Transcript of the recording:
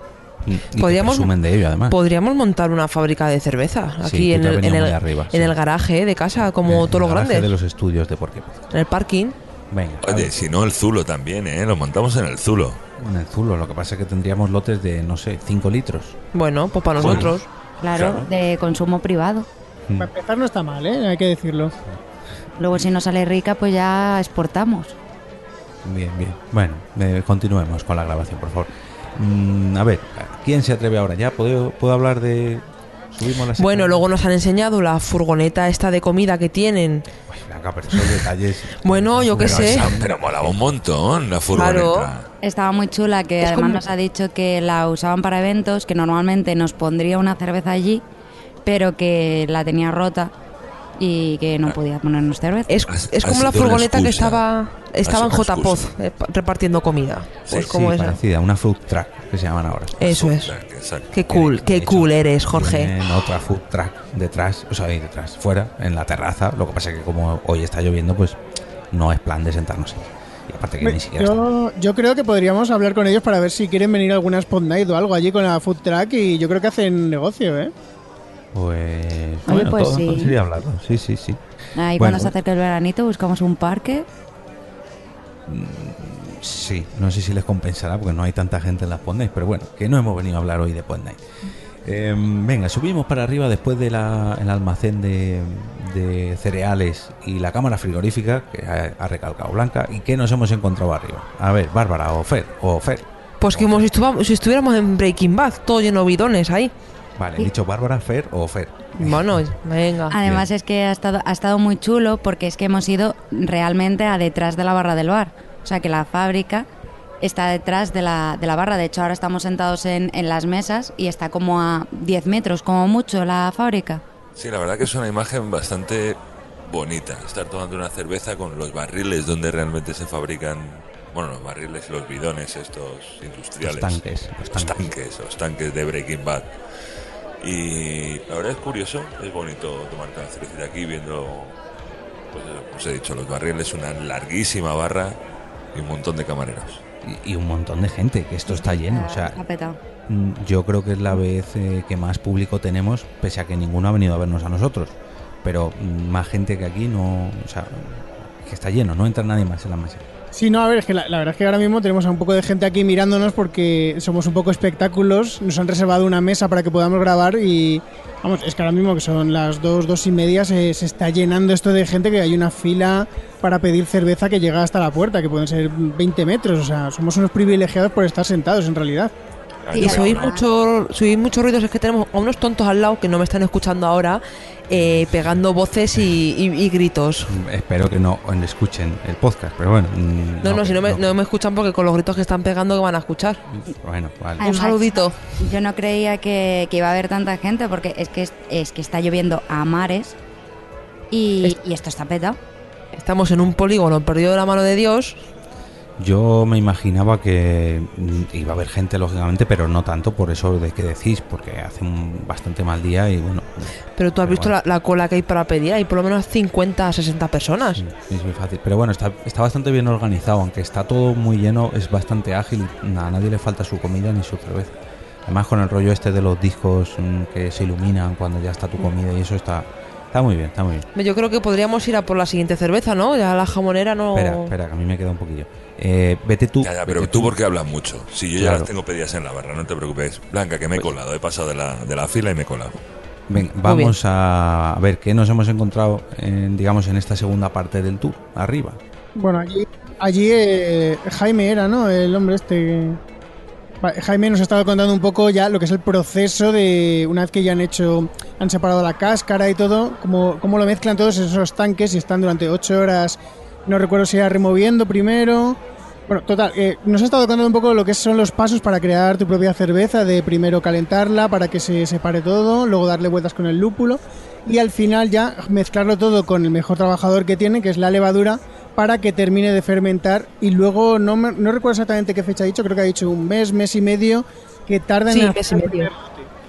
Y, y Podríamos- de ello, además. Podríamos montar una fábrica de cerveza Sí, aquí tú en el, en, el, arriba, en sí. el garaje de casa, como todos los grandes. de los estudios de Porque En el parking. Venga, Oye, si no el Zulo también, ¿eh? Lo montamos en el Zulo. En el Zulo, lo que pasa es que tendríamos lotes de, no sé, 5 litros. Bueno, pues para nosotros. Claro, Claro. de consumo privado. Mm. Para empezar no está mal, ¿eh? Hay que decirlo. Luego si no sale rica, pues ya exportamos. Bien, bien. Bueno, eh, continuemos con la grabación, por favor. Mm, a ver, ¿quién se atreve ahora? ¿Ya puedo, puedo hablar de...? Subimos la Bueno, luego nos han enseñado la furgoneta esta de comida que tienen. Uy, venga, pero esos detalles... Bueno, yo qué sé. esa- pero molaba un montón la furgoneta. Claro. Estaba muy chula, que Es además como- nos ha dicho que la usaban para eventos, que normalmente nos pondría una cerveza allí, pero que la tenía rota y que no podía ponernos cerveza. Es, es como la furgoneta que estaba estaba en JPOZ excusa. eh, pa- repartiendo comida. Pues Sí, como esa. parecida, una food truck que se llaman ahora. Eso es. Exacto. Qué cool, qué hecho, cool eres, Jorge. Otra food truck detrás, o sea, ahí detrás, fuera, en la terraza. Lo que pasa es que como hoy está lloviendo, pues no es plan de sentarnos ahí. Y aparte que ni siquiera Yo, yo creo que podríamos hablar con ellos para ver si quieren venir a alguna Spot Night o algo allí con la food truck y yo creo que hacen negocio, ¿eh? Pues, bueno, pues todo sí. sería hablarlo. Sí, sí, sí. Ahí Bueno. cuando se acerque el veranito buscamos un parque. Sí, no sé si les compensará porque no hay tanta gente en las Night, pero bueno, que no hemos venido a hablar hoy de Night. Eh, venga, subimos para arriba después del almacén de, de cereales y la cámara frigorífica que ha, ha recalcado Blanca. ¿Y qué nos hemos encontrado arriba? A ver, Bárbara o Fer, o Fer. Pues como si, estuva- si estuviéramos en Breaking Bad, todo lleno de bidones ahí. Vale, he dicho Bárbara, Fer o Fer. Bueno, venga. Además es que ha estado, ha estado muy chulo porque es que hemos ido realmente a detrás de la barra del bar. O sea que la fábrica está detrás de la, de la barra. De hecho, ahora estamos sentados en, en las mesas y está como a 10 metros, como mucho, la fábrica. Sí, la verdad que es una imagen bastante bonita. Estar tomando una cerveza con los barriles donde realmente se fabrican, bueno, los barriles y los bidones estos industriales. Los tanques, los tanques, los tanques de Breaking Bad. Y la verdad es curioso, es bonito tomarte una cervecita aquí viendo Pues os he dicho, los barriles, una larguísima barra y un montón de camareros. Y, y un montón de gente, que esto está lleno. O sea, mm, yo creo que es la vez eh, que más público tenemos, pese a que ninguno ha venido a vernos a nosotros. Pero mm, más gente que aquí no. O sea, que está lleno, no entra nadie más en la mesa. Sí, no, a ver, es que la, verdad es que ahora mismo tenemos a un poco de gente aquí mirándonos porque somos un poco espectáculos. Nos han reservado una mesa para que podamos grabar y, vamos, es que ahora mismo que son las dos, dos y media, se, se está llenando esto de gente que hay una fila para pedir cerveza que llega hasta la puerta, que pueden ser 20 metros. O sea, somos unos privilegiados por estar sentados en realidad. Y si oís mucho, si oís muchos ruidos es que tenemos a unos tontos al lado que no me están escuchando ahora eh, pegando voces y, y- y gritos. Mm, Espero que no escuchen el podcast, pero bueno. mm, No, no, si no me, no me escuchan porque con los gritos que están pegando que van a escuchar. Bueno, vale. Además, Un saludito. Yo no creía que, que iba a haber tanta gente porque es que, es, es que está lloviendo a mares y, Es- y esto está petado. Estamos en un polígono perdido de la mano de Dios. Yo me imaginaba que mm, iba a haber gente, lógicamente, pero no tanto por eso de que decís, porque hace un bastante mal día y bueno. Pero tú has Pero visto bueno. la, la cola que hay para pedir. Hay por lo menos 50 a 60 personas. Sí, es muy fácil. Pero bueno, está, está bastante bien organizado, aunque está todo muy lleno, es bastante ágil. A nadie le falta su comida ni su cerveza. Además, con el rollo este de los discos mm, que se iluminan cuando ya está tu comida y eso está, está muy bien, está muy bien. Yo creo que podríamos ir a por la siguiente cerveza, ¿no? Ya la jamonera no. Espera, espera, que a mí me queda un poquillo. Eh, vete tú. Ya, ya, pero tú porque hablas mucho. Si yo ya las tengo pedidas en la barra, no te preocupes. Blanca, que me he colado. He pasado de la, de la fila y me he colado. Ven, vamos a ver qué nos hemos encontrado, en, digamos, en esta segunda parte del tour, arriba. Bueno, allí, allí eh, Jaime era, ¿no? El hombre este. Jaime nos ha estado contando un poco ya lo que es el proceso de una vez que ya han hecho, han separado la cáscara y todo, cómo, cómo lo mezclan todos esos tanques y están durante ocho horas, no recuerdo si era removiendo primero. Bueno, total, eh, nos ha estado contando un poco lo que son los pasos para crear tu propia cerveza, de primero calentarla para que se separe todo, luego darle vueltas con el lúpulo y al final ya mezclarlo todo con el mejor trabajador que tiene, que es la levadura, para que termine de fermentar y luego no, me- no recuerdo exactamente qué fecha ha dicho, creo que ha dicho un mes, mes y medio que tarda Sí, en mes y medio.